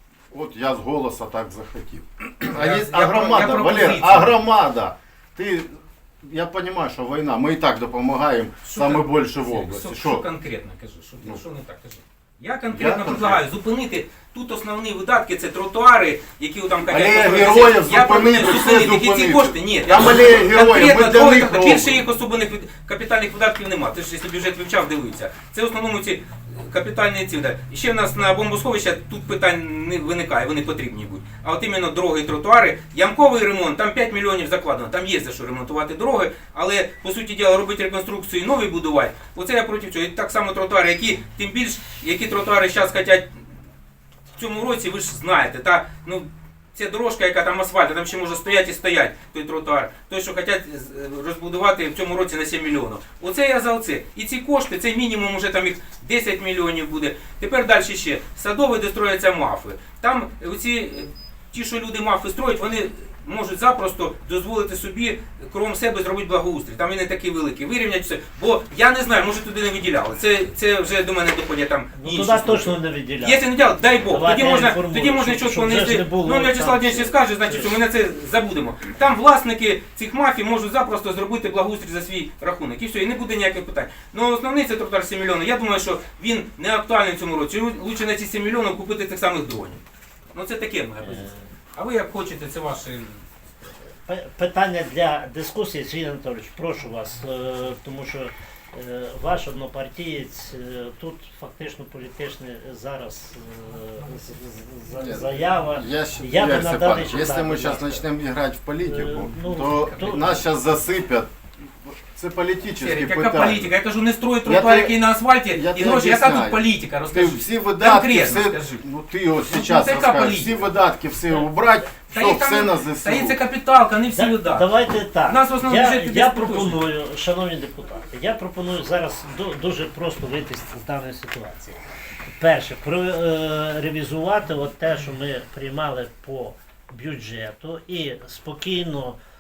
от я з голоса так захотів. А, Я- є, я а про- громада, я Валер, пропозицію. а громада, ти, я розумію, що війна, ми і так допомагаємо Що саме кон- більше в області. Що, конкретно кажи? Що, Ну. що не так кажи? Я Я конкретно конкретно. предлагаю зупинити тут основні видатки, це тротуари, які там Алея героїв я зупинити, все зупинити які ці зупинити. кошти. Ні, Там я- алея героїв, ми для того, них що більше їх особливих від- капітальних видатків немає. Ти ж якщо бюджет вивчав, дивився. Це в основному ці капітальні ці. видатки. І ще в нас на бомбосховища тут питань не виникає, вони потрібні будуть. А от іменно дороги, тротуари, ямковий ремонт, там 5 мільйонів закладено, там є за що ремонтувати дороги, але по суті діла робити реконструкцію і нові будувати. Оце я проти цього. І так само тротуари, які тим більш, які тротуари зараз хочуть цьому році, ви ж знаєте, та ну. Ця дорожка, яка там асфальт, там ще може стояти і стоять той тротуар. Той, що хочуть розбудувати в цьому році на 7 мільйонів. Оце я за оце. І ці кошти, це мінімум вже там їх 10 мільйонів буде. Тепер далі ще садовий, де строяться мафи. Там оці, е, ті, що люди мафи строять, вони можуть запросто дозволити собі кром себе зробити благоустрій. Там він не такий великий. Вирівняти все. Бо я не знаю, може туди не виділяли. Це, це вже до мене доходять там Ну, інші. туди слухи. точно не виділяли. Якщо не діло, дай Бог, тоді можна, тоді можна не було Ну, В'ячеслав ще- скаже, значить, що ми на це забудемо. Там власники цих мафій можуть запросто зробити благоустрій за свій рахунок. І все, і не буде ніяких питань. Ну основний це тротуар 7 мільйонів. Я думаю, що він не актуальний в цьому році. Лучше на ці 7 мільйонів купити тих самих дронів. Ну це таке моя Е, позиція. А ви як хочете, це ваше П- Питання для дискусії, Сергій Анатолійович, прошу вас, е, тому що е, ваш однопартієць е, тут фактично політичне зараз е, з- з- за- Нет, заява. Я Я бы считаю, надо Степан, еще, да, если мы сейчас конечно. начнем играть в политику, Э, ну, то кто- нас сейчас засыпят це політичні Серик, яка питання. політика? Я кажу, не строй тротуар, який на асфальті, я і гроші. Яка тут політика? Ти всі видатки, Конкретно все, скажи. ну ти ось зараз яка розкажеш, всі видатки, все убрати, Та щоб все на Та є це капіталка, не всі видатки. Давайте так. Нас в основному я, бюджет я пропоную, шановні депутати, я пропоную зараз дуже просто вийти з даної ситуації. Перше, ревізувати от те, що ми приймали по бюджету, і спокійно